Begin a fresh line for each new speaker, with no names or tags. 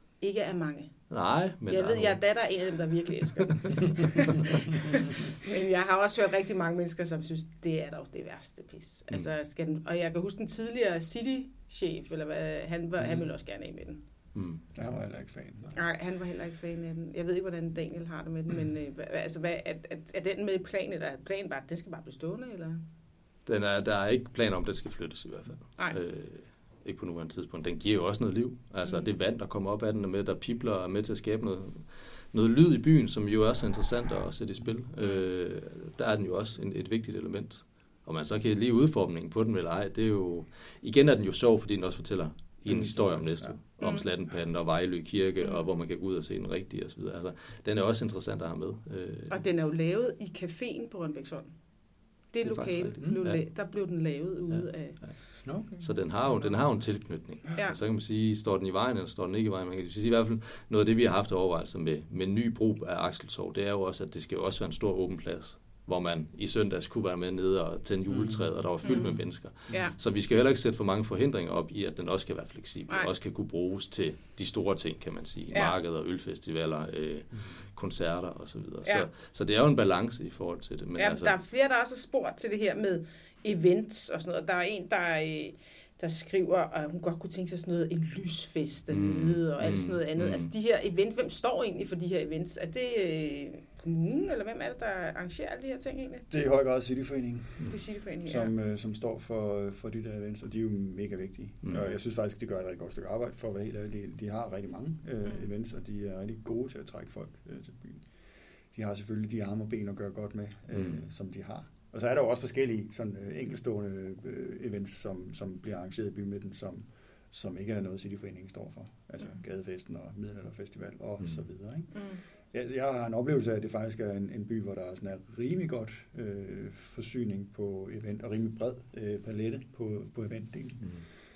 Ikke af mange.
Nej,
men Jeg ved, jeg er datter en af dem, der virkelig elsker men jeg har også hørt rigtig mange mennesker, som synes, det er dog det værste pis. Mm. Altså, skal den, og jeg kan huske den tidligere City-chef, eller hvad, han, var, mm. han ville også gerne af med den.
Mm. Han var heller ikke fan.
Nej. nej, han var heller ikke fan af den. Jeg ved ikke, hvordan Daniel har det med den, men øh, altså, hvad, er, er, er den med i planen, eller er planen bare, at den skal bare blive stående, eller?
Den er, der er ikke planer om, at den skal flyttes i hvert fald.
Nej. Øh,
ikke på nuværende tidspunkt. Den giver jo også noget liv. Altså mm. det vand, der kommer op af den, er med, der pipler og er med til at skabe noget, noget lyd i byen, som jo også er interessant at sætte i spil. Øh, der er den jo også en, et vigtigt element. Og man så kan lige udformningen på den eller ej, det er jo... Igen er den jo sjov, fordi den også fortæller en mm. historie om næste ja. om mm. Slattenpanden og Vejlø Kirke, mm. og hvor man kan gå ud og se den rigtige osv. Altså, den er også interessant at have med.
Øh. Og den er jo lavet i caféen på Rønbæksholm. Det, det lokale, blev ja. der blev den lavet ude ja. af... Ja
Okay. Så den har, jo, den har jo en tilknytning. Ja. Så kan man sige, står den i vejen, eller står den ikke i vejen? Man kan sige i hvert fald, noget af det, vi har haft overvejelser med, med ny brug af Akseltorv, det er jo også, at det skal jo også være en stor åben plads hvor man i søndags kunne være med nede og tænde juletræet, og der var fyldt mm. med mennesker. Ja. Så vi skal heller ikke sætte for mange forhindringer op i, at den også skal være fleksibel, og også kan kunne bruges til de store ting, kan man sige. Ja. Markeder, ølfestivaler, øh, mm. koncerter osv. Så, ja. så, så det er jo en balance i forhold til det.
Men ja, altså, der er flere, der også har spurgt til det her med events og sådan noget. Der er en, der... Øh, der skriver, at hun godt kunne tænke sig sådan noget, en lysfest dernede, mm. og alt sådan noget andet. Mm. Altså de her events, hvem står egentlig for de her events? Er det øh, kommunen, eller hvem er det, der arrangerer alle de her ting egentlig?
Det er i høj grad Cityforeningen.
Det er Cityforeningen,
som, ja. øh, som står for, for de der events, og de er jo mega vigtige. Mm. Og jeg synes faktisk, de gør et rigtig godt stykke arbejde, for at være helt ærlig. De, de har rigtig mange øh, mm. events, og de er rigtig gode til at trække folk øh, til byen. De har selvfølgelig de arme og ben at gøre godt med, øh, mm. som de har. Og så er der jo også forskellige sådan, øh, enkeltstående øh, events, som, som bliver arrangeret i bymidten, som, som ikke er noget Cityforeningen står for. Altså mm. Gadefesten og Middelalderfestival og mm. så videre. Ikke? Mm. Jeg, jeg har en oplevelse af, at det faktisk er en, en by, hvor der er, sådan er rimelig godt øh, forsyning på event, og rimelig bred øh, palette på, på eventdelen. Mm.